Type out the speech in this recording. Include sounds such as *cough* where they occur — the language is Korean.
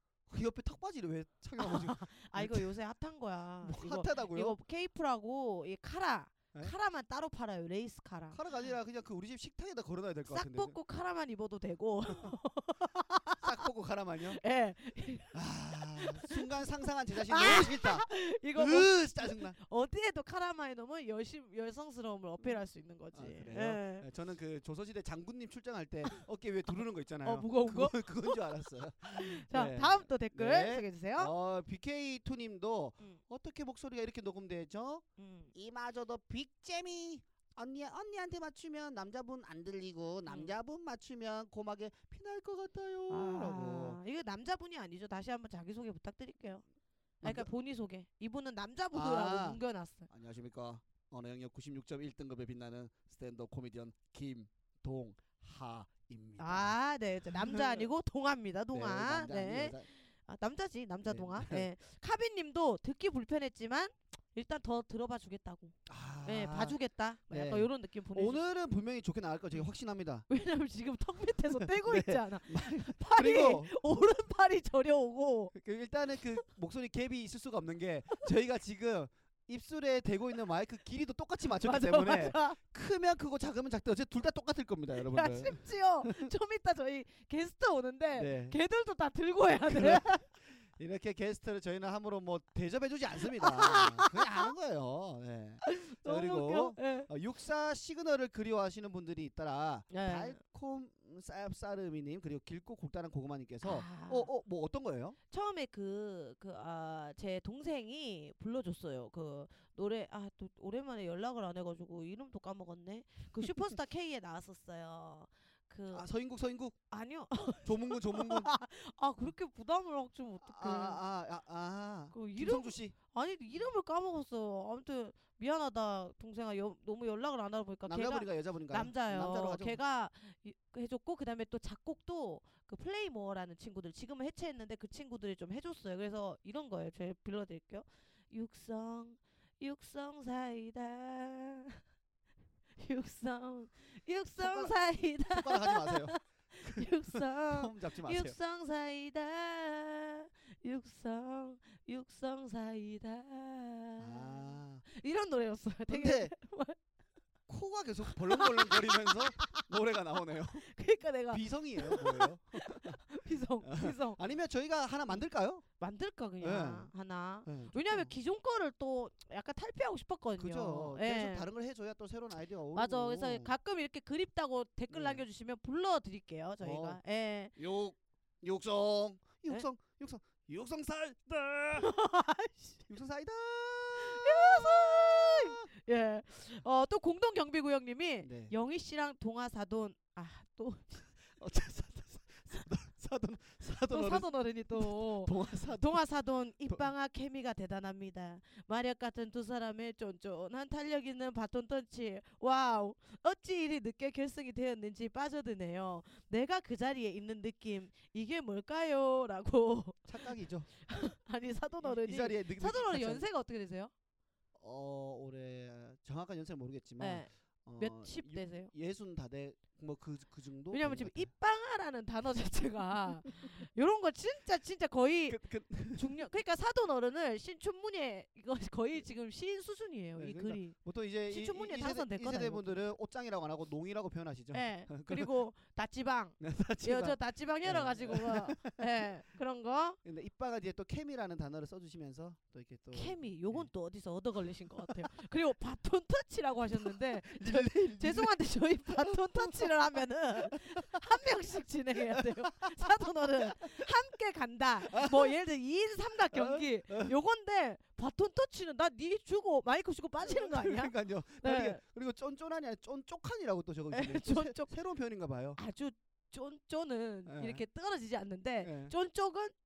그 옆에 턱받이를 왜 착용하고 지금 아 이거 요새 핫한 거야. 네. 뭐 *laughs* 이거 핫하다고요? 이거 케이프라고 이 카라 네? 카라만 따로 팔아요. 레이스 카라. 카라가 아니라 그냥 그 우리 집 식탁에다 걸어놔야 될 것 싹 같은데. 벗고 카라만 입어도 되고. 싹 벗고 가라만요. *laughs* 예. 아 순간 상상한 제 자신 아! 너무 싫다. 이거 뭐 으 짜증나. 어디에도 카라마에 넣으면 여심 열성스러움을 어필할 수 있는 거지. 아, 그래요? 예. 네, 저는 그 조선시대 장군님 출장할 때 어깨 위에 두르는 거 있잖아요. 어, 무거운 거? 그건, 그건 줄 *laughs* 알았어요. 자 네. 다음 또 댓글 네. 소개해 주세요. 어, BK2님도 음. 어떻게 목소리가 이렇게 녹음되죠? 음. 이마저도 빅잼이 언니 언니한테 맞추면 남자분 안 들리고 남자분 맞추면 고막에 피날 것 같아요. 라고. 음. 아, 이거 남자분이 아니죠. 다시 한번 자기 소개 부탁드릴게요. 아, 그러니까 남자- 본인 소개. 이분은 남자분이라고 아. 뭉겨놨어요. 안녕하십니까? 언어 영역 96.1등급에 빛나는 스탠드업 코미디언 김동하입니다. 아, 네, 저 *laughs* 남자 아니고 동아입니다. 동아. 남자 네, 아니에요, 남자 여자. 지 남자 네. 동아. 네, 카빈님도 듣기 불편했지만 일단 더 들어봐 주겠다고. 아. 네, 봐주겠다. 뭐 네. 약간 이런 느낌 보내. 오늘 오늘은 분명히 좋게 나갈 거 제가 *laughs* 확신합니다. 왜냐면 지금 턱 밑에서 떼고 *laughs* 네. 있지 않아. 팔이 그리고 오른팔이 저려오고 그 일단은 그 목소리 갭이 있을 수가 없는 게 저희가 지금 입술에 대고 있는 마이크 길이도 똑같이 맞췄기 맞아 때문에 맞아 크면 크고 작으면 작다 어째 둘 다 똑같을 겁니다 야 여러분들 심지어 좀 이따 저희 게스트 오는데 네. 걔들도 다 들고 해야 돼 그래. *laughs* 이렇게 게스트를 저희는 함으로 뭐 대접해주지 않습니다 그냥 아는 거예요 네. 자, *laughs* 너무 그리고 웃겨 예. 어, 육사 시그널을 그리워하시는 분들이 있더라 네. 달콤 쌉싸름이님 그리고 길고 굵다란 고구마님께서 아, 어 어 뭐 어떤 거예요? 처음에 그 그 제 동생이 불러줬어요 그 노래 아 또 오랜만에 연락을 안 해가지고 이름도 까먹었네 그 *laughs* 슈퍼스타 K에 나왔었어요 그 아 음. 서인국 서인국 아, 니요 조문군 조문군 *laughs* 아 그렇게 부담을 하고 좀 어떡해 아, 아아아 아, 아. 그 이름 김성주 씨 아니 이름을 까먹었어 아무튼 미안하다 동생아 여, 너무 연락을 안 하다 보니까 어, 걔가 남자분인가 여자분인가 남자요. 그러니까 남자로 하죠. 걔가 이- 해줬고 그다음에 또 작곡도 그 플레이모어라는 친구들 지금은 해체했는데 그 친구들이 좀 해줬어요. 그래서 이런 거예요. 제가 빌려드릴게요. 육성 육성 사이다. *laughs* 육성 육성 손가락- 사이다. 손가락 하지 *laughs* 마세요. 육성 폼 잡지 그 *laughs* 마세요. 육성 사이다. 육성 육성 사이다. 아. 이런 노래였어요. 되게 근데 코가 계속 벌렁벌렁거리면서 *laughs* 노래가 나오네요. 그러니까 내가 비성이에요, 어. 뭐예요? *laughs* 비성 비성 아니면 저희가 하나 만들까요? 만들까 그냥 하나. 네. 왜냐면 기존 거를 또 약간 탈피하고 싶었거든요. 그죠. 예. 계속 다른 걸 해줘야 또 새로운 아이디어 어울리고. 맞아. 그래서 가끔 이렇게 그립다고 댓글 네. 어. 남겨주시면 불러드릴게요. 저희가. 예. 육 육성 육성 육성 육성 *laughs* 사이다. 육성 사이다. 예. 어, 또 공동 경비구역님이 네. 어, 영희 씨랑 동아 사돈 아 또 어째 사돈 사돈 사돈 사돈 또 어른 사돈 어른이 *laughs* 또 동화 사돈 동화 사돈 입방아 케미가 대단합니다. 마력 같은 두 사람의 쫀쫀한 탄력 있는 바톤 턴치. 와우. 어찌 이리 늦게 결승이 되었는지 빠져드네요. 내가 그 자리에 있는 느낌 이게 뭘까요?라고. *laughs* 착각이죠. 이- 아니 사돈 이, 어른이 자리에 느, 사돈 어른 느낌 자체는- 아, 연세가 어떻게 되세요? 어 올해 정확한 연세는 모르겠지만 네. 어, 몇십 유- 되세요? 예순 다돼뭐그 그 정도. 왜냐면 되는 지금 것 같아요. 입방아라는 단어 *laughs* 자체가 요런 거 진짜 진짜 거의 그, 그, 중년 그러니까 사돈 어른을 신춘문예 이거 거의 지금 시인 수준이에요 네, 이 그러니까 글이 보통 이제 이- 이- 시춘문예 이 당선될 세대, 이 거다, 세대 이거. 분들은 옷장이라고 안 하고 농이라고 표현하시죠. 예 그런- 그리고 다찌방 *laughs* 네, 여, 사실은. 저 다찌방 예. 열어가지고 *laughs* 뭐, 예 그런 거 근데 입바가 뒤에 또 케미라는 단어를 써주시면서 또 이렇게 또 *laughs* 예. 케미 요건 또 어디서 얻어 걸리신 것 같아요 그리고 바톤 터치라고 *laughs* 하셨는데 릴레이 죄송한데 저희 바톤 터치를 하면은 한 명씩 진행해야 *laughs* 돼요. 사돈어른 함께 간다. 뭐 예를 들어 2인 삼각 경기 어? 요건데 바톤 터치는 나 니 주고 마이크 주고 빠지는 거 아니야? 그러니까요. 네. 그리고 쫀쫀하냐 쫀쪽한이라고 또 적어 에, 주시네요. 또 새- 쫀쪽. 새로운 표현인가 봐요. 아주 쫀쫀은 예. 이렇게 떨어지지 않는데 예. 쫀쪽은